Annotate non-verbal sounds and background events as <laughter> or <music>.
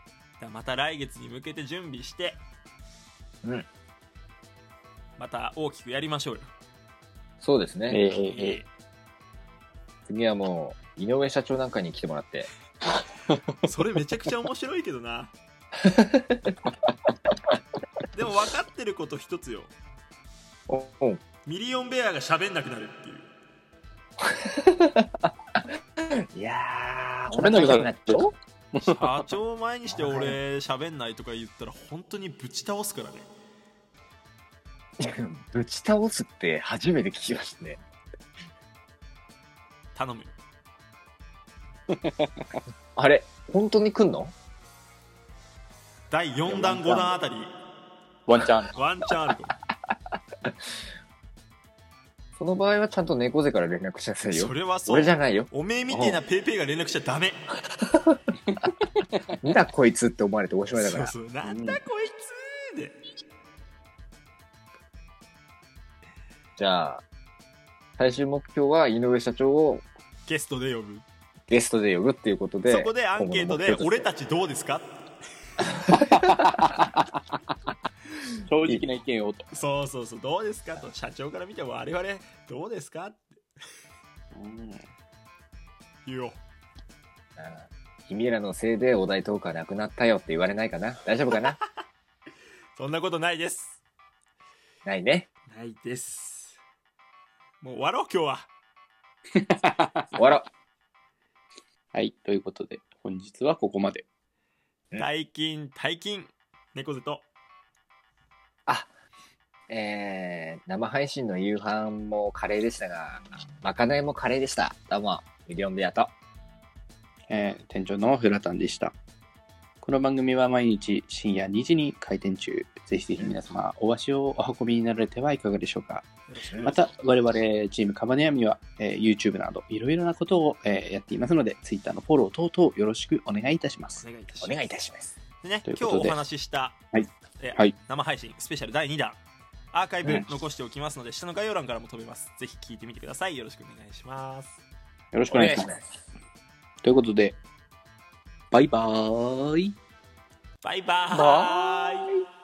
だからまた来月に向けて準備してうんまた大きくやりましょうよそうですえね。えええ次はもう、井上社長なんかに来てもらって。それめちゃくちゃ面白いけど <laughs> なでも分かってること一つよおうん。ミリオンベアが喋んなくなるっていういやー、喋んなくなるっちゃう社長前にして俺喋んないとか言ったら本当にぶち倒すからねぶち倒すって初めて聞きましたね。頼むあれ、本当に来んの第4弾5弾あたりワンチャン。ワンチャンあるかその場合はちゃんと猫背から連絡しなさもいよそ。れはそ俺うじゃないよ。おめえみてえなペーペーが連絡しちゃダメなんだこいつって思われておしまいだから。そうそうなんだこいつーでじゃあ、最終目標は井上社長をゲストで呼ぶゲストで呼ぶっていうことで。そこでアンケートで今後の目標として俺たちどうですか正直な意見をと。そうそうそうどうですかと社長から見ても我々どうですかって言おううん君らのせいでお題トークはなくなったよって言われないかな大丈夫かなそんなことないですないね。ないですもう終わろう今日は終わろう。はい。ということで、本日はここまで。うん大金大金猫背とえー、生配信の夕飯もカレーでしたが、まかないもカレーでした。どうも、ミリオンベアと。えー店長のフラタンでした。この番組は毎日深夜2時に開店中。ぜひぜひ皆様、お足をお運びになられてはいかがでしょうか。また、我々チームカバネヤミは、えー YouTube などいろいろなことを、えーやっていますので、Twitter のフォロー等々よろしくお願いいたしますお。願いいたしおます願いいたします。でねというこ今とで日お話しした、はいえーはい生配信スペシャル第2弾アーカイブうん残しておきますので、下の概要欄からも飛べますぜひ聞いてみてくださいよろしくお願いしますよろしくおお願い願いしましす。ます。ということで、バイバーイ。バイバーイ